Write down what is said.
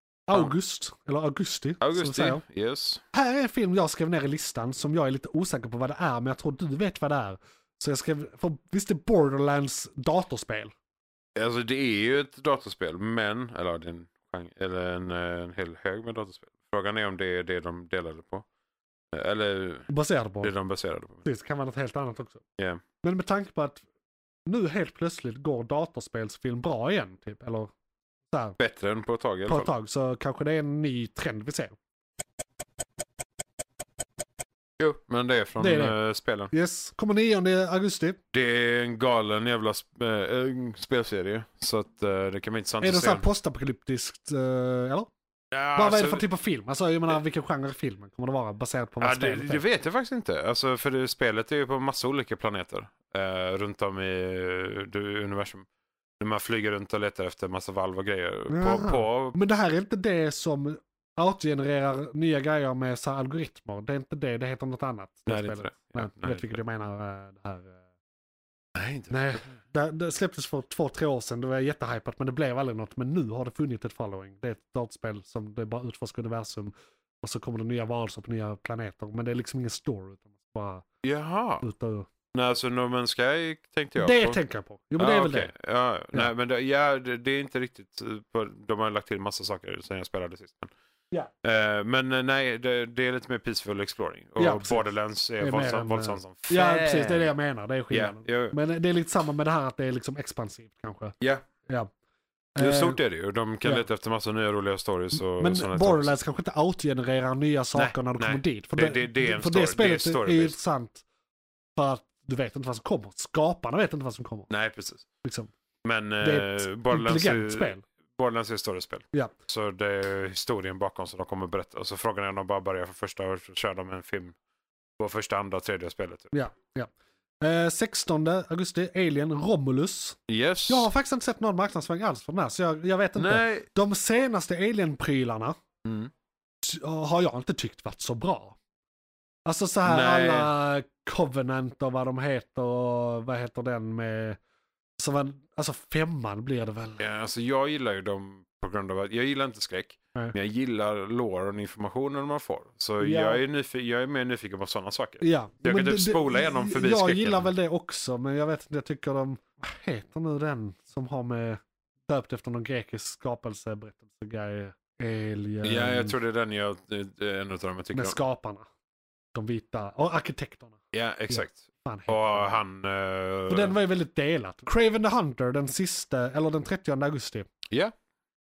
August, eller augusti. som vi Augusti. säger. Yes. Här är en film jag skrev ner i listan som jag är lite osäker på vad det är, men jag tror du vet vad det är. Så jag skrev, för visst är Borderlands datorspel? Alltså det är ju ett datorspel, men... Eller, det är en, genre- eller en, eh, en hel hög med datorspel. Frågan är om det är det de delade på. Eh, Eller Baserat på. det de baserade på. Precis, kan vara något helt annat också. Ja. Men med tanke på att nu helt plötsligt går datorspelsfilm bra igen, typ, eller så här, Bättre än på ett tag i alla på fall. ett tag, så kanske det är en ny trend vi ser. Jo, men det är från Det är det. eh, spelen. Yes, kommer 9 augusti. Det är en galen jävla sp- eh, eh, spelserie. Så att eh, det kan bli intressant Är att det se. så här postapokalyptiskt, eh, eller? Ja, Vad vad är det alltså- för typ av film? Alltså jag menar vilken genre film kommer det vara baserat på vad Ja, det, spelet är? det vet jag faktiskt inte. Alltså, för det, spelet är ju på massa olika planeter. Eh, runt om i eh, det universum. När man flyger runt och letar efter massa valv och grejer. På, Jaha. på, Men det här är inte det som autogenererar nya grejer med så här algoritmer. Det är inte det, det heter något annat. Nej, det är inte spelet. det. Ja, Nej, du nej, vet det är vilket jag menar. eh, Det, här. eh. nej, inte. Nej, det, det släpptes för två, tre år sedan. Det var jättehypat men det blev aldrig något. Men nu har det funnits ett following. Det är ett dataspel som det bara utforskar universum. Och så kommer det nya varelser på nya planeter. Men det är liksom ingen story. Utan bara Jaha. ut och... Nej, alltså No Man's Sky tänkte jag det på. tänker jag på. Jo men det Ah, är väl det. Ja, ja. Nej, men det, ja, det, det är inte riktigt. eh, På, de har lagt till massa saker sen jag spelade sist. Men, Eh, men eh, nej, det, det är lite mer peaceful exploring. Och Ja, precis. Borderlands Det är är mer våldsam, än, våldsam eh, som fan. Ja precis, det är det jag menar. Det är Ja, skillnaden. ja, Men det är lite samma med det här att det är liksom expansivt kanske. ja. Ja. Jo, Eh, stort är det ju. De kan ja. leta efter massa nya roliga stories och Men sådana Borderlands kanske inte outgenererar nya saker när du nej. kommer dit. För Det- det- det är en för story- det är det spelet är, story-based. ju intressant för att du vet inte vad som kommer. Skaparna vet inte vad som kommer. Nej, precis. Liksom. Men Det är ett eh, Borderlands, är, Intelligent spel. Borderlands är ett större spel. Ja. Så det är historien bakom som de kommer att berätta. Och så frågan är om de bara börjar från första och så kör de en film på första, andra, tredje spelet. Typ. ja, ja. Eh, 16 augusti, Alien Romulus. Yes. Jag har faktiskt inte sett någon marknadsföring alls för den här, så jag, jag vet inte. Nej. De senaste Alien-prylarna Mm. t- har jag inte tyckt varit så bra. Alltså så här Nej. alla Covenant och vad de heter och vad heter den med... Som en, alltså femman blir det väl? Ja, alltså jag gillar ju dem på grund av att jag gillar inte skräck. Nej. Men jag gillar låren och informationen man får. Så Ja. jag, är nyfi- jag är mer nyfiken på sådana saker. Ja. Jag men kan typ det- det- spola igenom förbi Jag skräcken. gillar väl det också, men jag vet inte, jag tycker de... Vad heter nu den som har med... Döpt efter någon grekisk skapelseberättelse, guy, Alien... Ja, jag tror det är den jag, det är en av dem jag tycker Med om. skaparna. De vita, och arkitekterna. Ja, exakt. Fan, heter Och de? han... eh, För den var ju väldigt delad. Craven the Hunter, den sista, eller den 30 augusti. Ja.